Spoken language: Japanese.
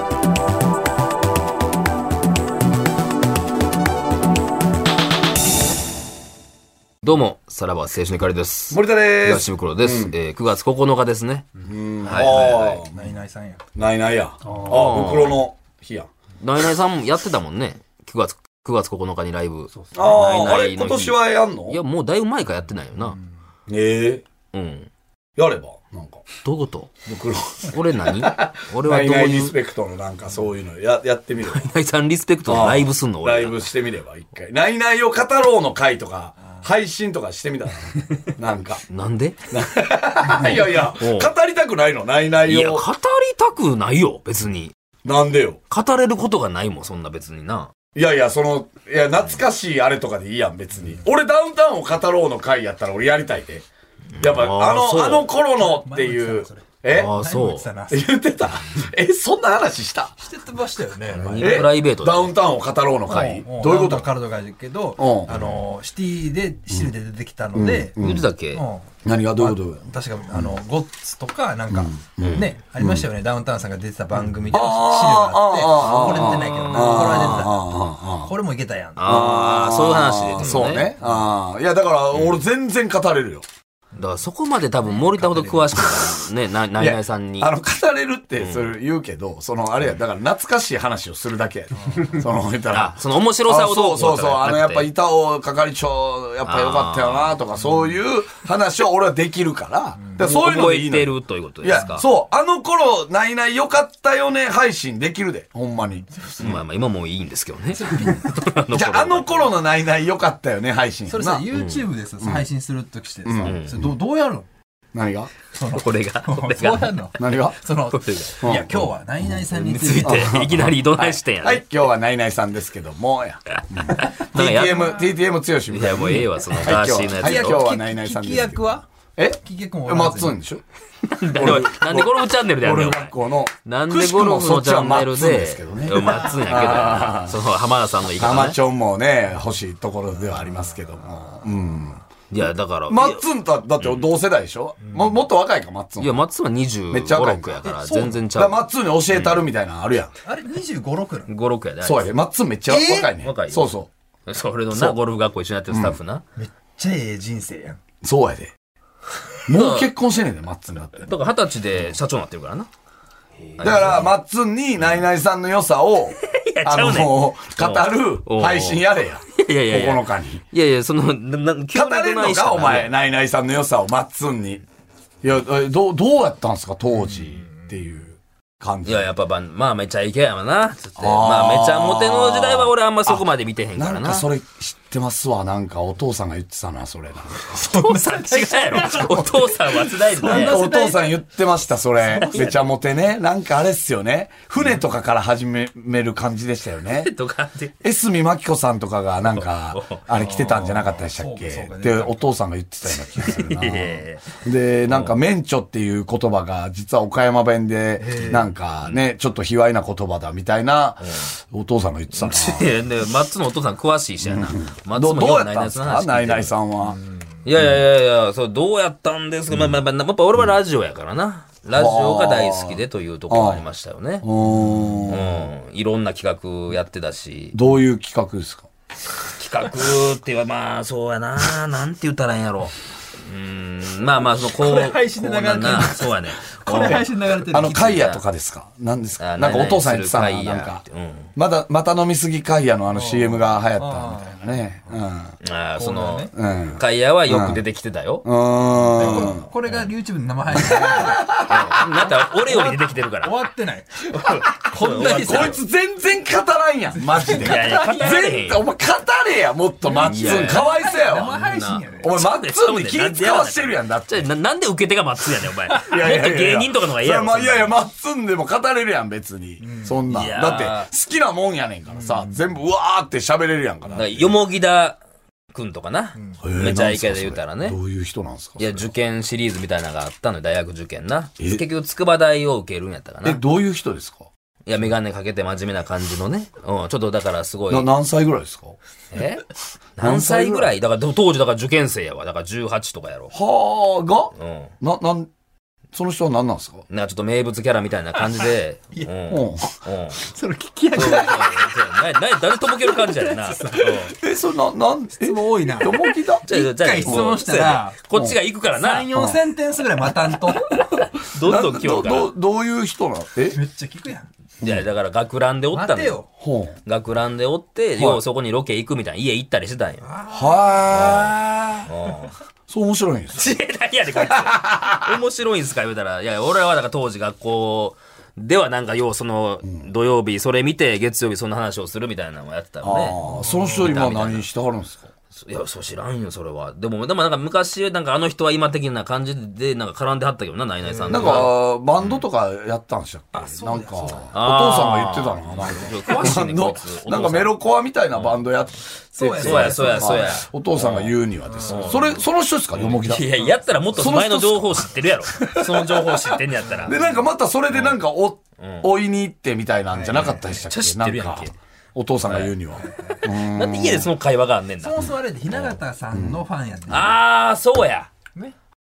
どうも、さらば青春の光です。森田で東す。袋です、えー。9月9日ですね。はいはいはい。い。ないないさんや。ないないや。あ、袋の日や。ナイナイさんもやってたもんね。9月、9月9日にライブ。ああ、なあいないのれ日今年はやんのいや、もうだいぶ前からやってないよな。えうえん。やればなんか、どういうこと袋。俺 何俺はどうないないいリうスペクトのなんかそういうのややっ てみれば。ナイさんリスペクトのライブすんのラ俺イら。ブしてみれば、一回。ないないを語ろうの回とか、配信とかしてみたら。な んか。なんで いやいや、うん語りたくないのないないいや、を語。りたくないよ、別に。なんでよ。語れることがないもん、そんな別にな。いやいや、その、いや、懐かしいあれとかでいいやん、別に。俺、ダウンタウンを語ろうの回やったら俺やりたいで。やっぱ、あーあそうの、あの頃のっていう。えああ、そう。言ってたえ、そんな話したしてましたよね。プライベートでダウンタウンを語ろうの回もどういうことなんかカルドがいるけど、うんあのシティでシティで出てきたので、言ってたっけ、うん何がどういうことあ確かあのゴッツとかなんかねありましたよねダウンタウンさんが出てた番組で資料があってこれ出てないけどなこれは出てたこれもいけたやんああ、そういう話で、ね。そうね。ああ。いや、だから、俺全然語れるよ。だからそこまで多分森田ほど詳しくないね、な、ナイナイさんに。あの、語れるって、それ言うけど、その、あれや、だから懐かしい話をするだけやろその、言ったあ。らその面白さをどそううこそううとそう。かあの、じゃやなくってぱ、板尾係長、やっぱよかったよな、とか、そういう話は俺はできるから、だからそういうの覚でいえいのよてるということいですやか、そう、あの頃、ないないよかったよね配信できるで、ほんまに。まあまあ今もういいんですけどね。あの じゃあ、あの頃のないないよかったよね配信。それなさ YouTube でさ配信するときしてさそれどうどうやるの何がこれ が、これどうやが、るの何がそのれいや今日はナイナイさんににつついいて て、いきなりどないしてんやはねい、。今日はないないさんですけど も、や。なんかや TTM、TTM 強しみいたいやな。もうええわ、そのガーシーのはいや聞つき今を。日はナイナイさんです聞き役はえ聞き役もマッツンでしょおいなんでゴルフチャンネルでやる俺のの学校の。なんでゴルフのチャンネくルしくもそっちはマッツンでですけどね、うん待つんやけど、その浜田さんの言い方生ねチ。ョンもね、欲しいところではありますけども。うん。いや、だから、マッツンとはだって同世代でしょももっと若いか、マッツン。いや、松は25、めっちゃ若いん6かやから、えそう全然ちだゃからマう。ッツンに教えたるみたいなのあるやん。あれ2 5六なの5、6やで。あいつそうやで、マッツンめっちゃ若いね。若いよそうそ それのな、ゴルフ学校一緒にやってるスタッフな。めっちゃええ人生やんう。そうやで。もう結婚してんねんで、マッツンだって。だだから二十歳で社長になってるからな。から、マッツンにナイナイさんの良 さを、あちゃうねんの、語る配信やれや。いやいやいや9日に。いやいや、その、な、な急に語れどんなのいしたか、らお前、。ナイナイさんの良さをマッツンに。いや、えどう、どうやったんすか、当時っていう感いじ。や、やっぱば、まあめちゃイケやわな、つって。まあめちゃモテの時代は俺あんまそこまで見てへんかならんな。かそれ知ってますわ、なんかお父さんが言ってたな、それ。お父さん違うやろ。お父さんは世代だなんかよ。お父さん言ってました、それ。めちゃモテね。なんかあれっすよね。船とかから始める感じでしたよね。とかって。江住真紀子さんとかがなん か、あれ来てたんじゃなかったでしたっけってお父さんが言ってたような気がするな。で、なんか、免許っていう言葉が、実は岡山弁で、なんかね、ちょっと卑猥な言葉だみたいな、お父さんが言って たな。いやで、マッツのお父さん詳しいしやな。マッどツうもどようやうっないなたんでやつすのか話ナ聞いてイナイる。さんは。いやいやいやいや、そう、どうやったんですか、まあまあまあ、やっぱ俺はラジオやからな。ラジオが大好きでというところがありましたよね。うーんうん。いろんな企画やってたし。どういう企画ですか企画ってはまあそうや ななんて言ったらええんやろうーんまあまあそのこうこれ配信で流れてるこうなんなそうやねこれ配信流れてるあの、カイヤとかですか何ですあかなんかお父さん言ってたな、何々なするんかカイヤってうん。まだ、また飲みすぎカイヤのあの CM が流行ったみたいなね。ああそのうん会話はよく出てきてたようん。うーん。これが YouTube の生配 信終また俺より出てきてるからわってないこんなにこさいつ全然語らんやん、マジで。いやいや語られへん全然、お前語れや、もっとマッツいやいン。やかわいそうや生わ。配信やでお前、マッツンに気使わしてるやん、だっじゃて。あななんで受け手が待つやねんお前いやいやもっといやい芸や人とかの方がええやろそれまあいやそいや、んなマッツンでも語れるやん、別に。そんなんいやーだって、好きなもんやねんからさ、全部うわーって喋れるやんかだらから。よもぎだくんとかなえーめちゃイケで言うたらなんねすかそれどういう人なんですかいや受験シリーズみたいなのがあったのよ大学受験なえ結局筑波大を受けるんやったかなえ、どういう人ですかいいや、メガネかけて真面目な感じのね。うん、ちょっとだからすごい。な何歳ぐらいですかえ何歳ぐらいだから、当時だから受験生やわ。だから18とかやろ。はあ、うが、ん。な、なん、その人は何なんですかなんかちょっと名物キャラみたいな感じで。うん。うん。うん。 それ聞きやそうそうそうなな誰とぼける感じやねんな。うんえ、それな、なん、質問多いなどもきだ じゃあじゃあ一回質問したらこっちが行くからな。 3、4センテンスぐらい待たん と。どんどん来ようかならど。どどういう人なのえめっちゃ聞くやん。いや、だから学ランでおった待のてよよ。。ほう。学ランでおって、ようそこにロケ行くみたいな、家行ったりしてたんよ。はあ。うんそう面白いんです。 知恵ないやで、こいつ。面白いんすか言うたら、いや、俺はだから当時学校ではなんか、ようその、土曜日それ見て、月曜日そんな話をするみたいなのをやってたのああ、ね。その人今何してはるんですかいや、そう知らんよ、それは。でも、でもなんか昔、なんかあの人は今的な感じで、なんか絡んではったけどな、ナイナイさんなとんか。か、バンドとかやったんでしたっけ、なんか、お父さんが言ってたのなんか。詳しいバね、ンこいドつ。なんかメロコアみたいなバンドやってて、そうやそうや、そうや、そうや。お父さんが言うにはですね、それ、その人ですかよもぎだ。いで、や、やったらもっとその前の人っすか情報知ってるやろ。その情報知ってんねやった ら。なんかまたそれでなんか、お、追いに行ってみたいなんじゃなかったでしためっっちゃ知けっなてるんやんけか、お父さんが言うには。だって家でその会話があんねんなそ。もそもあれで、雛形さんのファンやって。あー、そうや。ね